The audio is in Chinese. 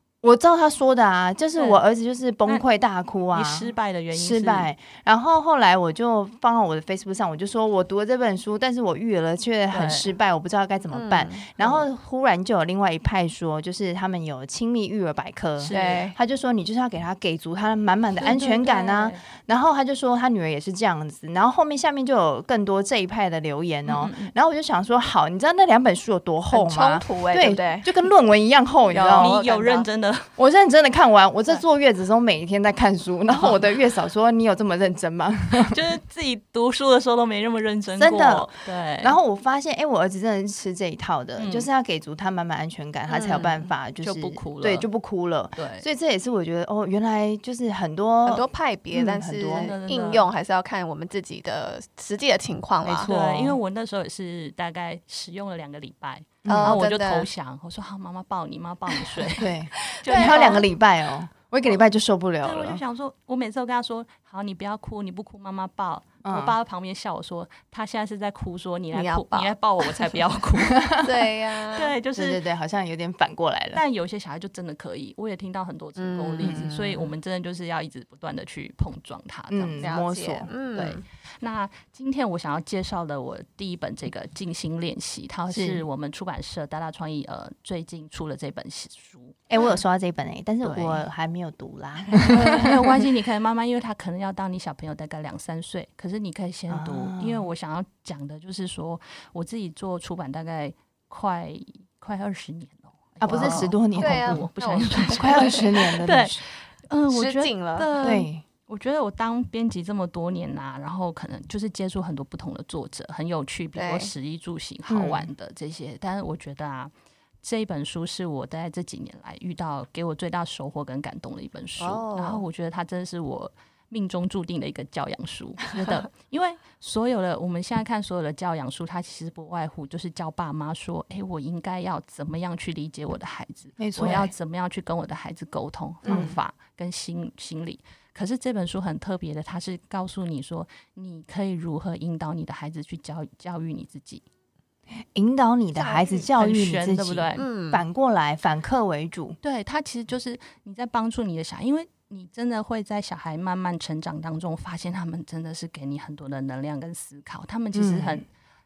我照他说的啊，就是对我儿子就是崩溃大哭啊你。失败的原因失是败，然后后来我就放到我的 Facebook 上，我就说我读了这本书，但是我育儿了却很对失败，我不知道该怎么办。嗯？然后忽然就有另外一派说，就是他们有亲密育儿百科，是对，他就说你就是要给他给足他满满的安全感啊。对对对然后他就说他女儿也是这样子，然后后面下面就有更多这一派的留言嗯哦。然后我就想说，好，你知道那两本书有多厚很冲吗？突哎，对不对？就跟论文一样厚，你知道吗？我你有感认到真的，我认真的看完，我这坐月子的时候每天在看 书，然后我的月嫂说：“你有这么认真吗就是自己读书的时候都没那么认真过。真的，对。？”然后我发现，哎、我儿子真的是吃这一套的，嗯就是要给足他满满安全感，他才有办法，就是就不哭了对，就不哭了。对，所以这也是我觉得哦，原来就是很多很多派别，嗯但很是多真的真的应用还是要看我们自己的实际的情况没啦。哦错对，因为我那时候也是大概使用了两个礼拜，嗯哦然后我就真的投降，我说好，妈妈抱你，妈妈抱你 睡。对，就对你啊还有两个礼拜哦，我一个礼拜就受不了对，我就了。想说，我每次都跟他说，好，你不要哭，你不哭，妈妈抱。嗯我爸在旁边笑我说，他现在是在哭，说你来你要哭，抱你来抱我，我才不要 哭。对 呀，对，就对是对对，好像有点反过来了。但有些小孩就真的可以，我也听到很多成功例子，嗯所以我们真的就是要一直不断的去碰撞它这样子。嗯摸了索解，嗯，对那今天我想要介绍的我第一本这个静心练习，它是是我们出版社大大创意呃最近出了这本书。哎、我有收到这一本哎、但是对我还没有读啦。哦 没有关系，你可以慢慢，因为他可能要到你小朋友大概两三岁，可是你可以先读，啊因为我想要讲的就是说，我自己做出版大概快快二十年了 啊，不是哇十多年，对啊我不那想我说快二十年了。对老师，嗯，我觉失得敬了。对，我觉得我当编辑这么多年呐、然后可能就是接触很多不同的作者，很有趣，比如说对嗯食衣住行、好玩的这些。但是我觉得啊，这一本书是我在这几年来遇到给我最大收获跟感动的一本书。哦然后我觉得它真的是我命中注定的一个教养书，真的。因为所有的我们现在看所有的教养书，它其实不外乎就是教爸妈说：“诶，我应该要怎么样去理解我的孩子。”没错我。要怎么样去跟我的孩子沟通嗯方法跟心、心理。可是这本书很特别的，它是告诉你说，你可以如何引导你的孩子去教教育你自己，引导你的孩子教育很你玄自己，对不对？嗯，反过来反客为主，对，它其实就是你在帮助你的小孩，因为你真的会在小孩慢慢成长当中，发现他们真的是给你很多的能量跟思考，他们其实很、嗯